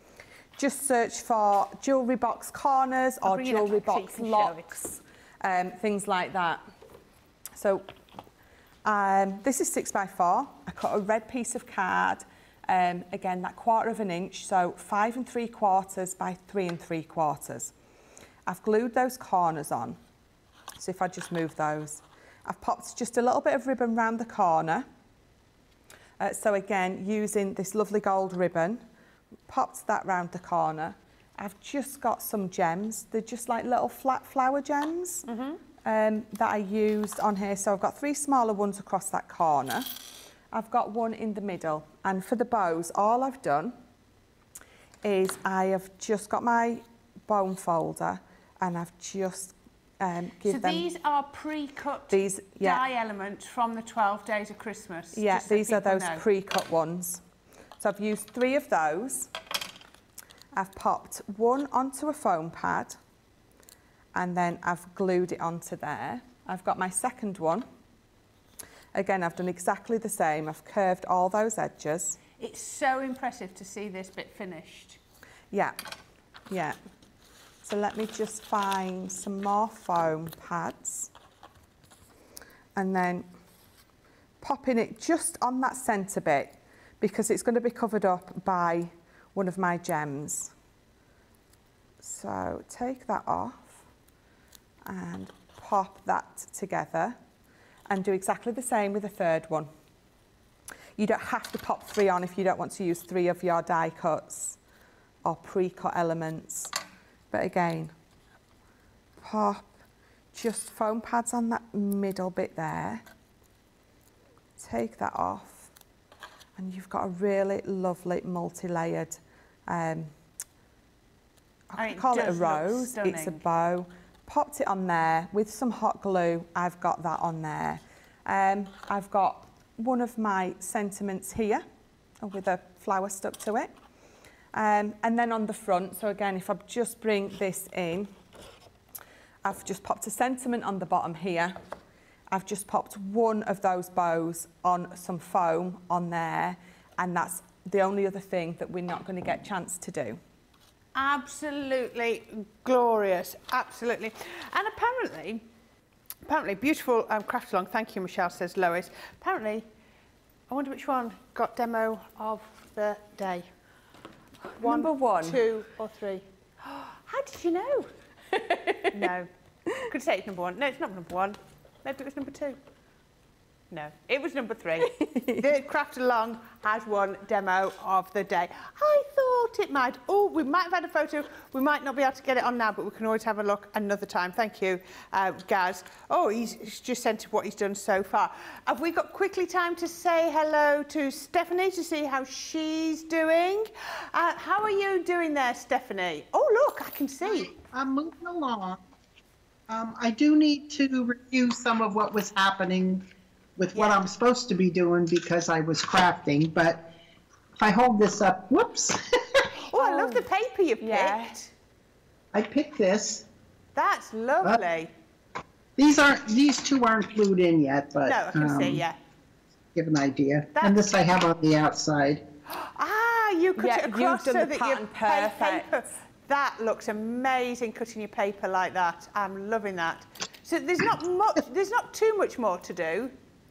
Just search for jewellery box corners or bring it up jewellery box can show it. locks, um, things like that. So um, this is six by four. I cut a red piece of card, um, again that quarter of an inch, so five and three quarters by three and three quarters. I've glued those corners on. So if I just move those, I've popped just a little bit of ribbon round the corner. Uh, so again, using this lovely gold ribbon, popped that round the corner. I've just got some gems. They're just like little flat flower gems um, that I used on here. So I've got three smaller ones across that corner. I've got one in the middle. And for the bows, all I've done is I have just got my bone folder and I've just um, give So them... these are pre-cut These- yeah. die elements from the 12 days of Christmas. Yeah, just so these are those pre-cut ones. So I've used three of those. I've popped one onto a foam pad and then I've glued it onto there. I've got my second one. Again, I've done exactly the same. I've curved all those edges. It's so impressive to see this bit finished. Yeah, yeah. So let me just find some more foam pads and then popping it just on that centre bit because it's going to be covered up by one of my gems. So take that off and pop that together and do exactly the same with the third one. You don't have to pop three on if you don't want to use three of your die cuts or pre-cut elements. But again, pop just foam pads on that middle bit there. Take that off and you've got a really lovely multi-layered, um, I it call it a rose, it's a bow. Popped it on there with some hot glue, I've got that on there. Um, I've got one of my sentiments here with a flower stuck to it. Um, and then on the front, so again, if I just bring this in, I've just popped a sentiment on the bottom here. I've just popped one of those bows on some foam on there, and that's the only other thing that we're not going to get chance to do. Absolutely glorious, absolutely. And apparently, apparently, beautiful um, craft along. Thank you, Michelle, says Lois. Apparently, I wonder which one got demo of the day. One, Number one. two, or three. How did you know? no. Could say it's number one. No, it's not number one. Maybe it was number two. No, it was number three. the Craft Along has one demo of the day. I thought it might. Oh, we might have had a photo. We might not be able to get it on now, but we can always have a look another time. Thank you, uh, Gaz. Oh, he's, he's just sent what he's done so far. Have we got quickly time to say hello to Stephanie to see how she's doing? Uh, how are you doing there, Stephanie? Oh, look, I can see. I'm moving along. Um, I do need to review some of what was happening with what I'm supposed to be doing because I was crafting, but if I hold this up, whoops, Oh, I love the paper you picked. Yeah. I picked this. That's lovely. These aren't, these two aren't glued in yet, but. no, I can see, um, yeah. Give an idea. And this I have on the outside. Ah, you cut Yeah, it you've across done so the that you pay perfect. paper. That looks amazing cutting your paper like that. I'm loving that. So there's not much, there's not too much more to do.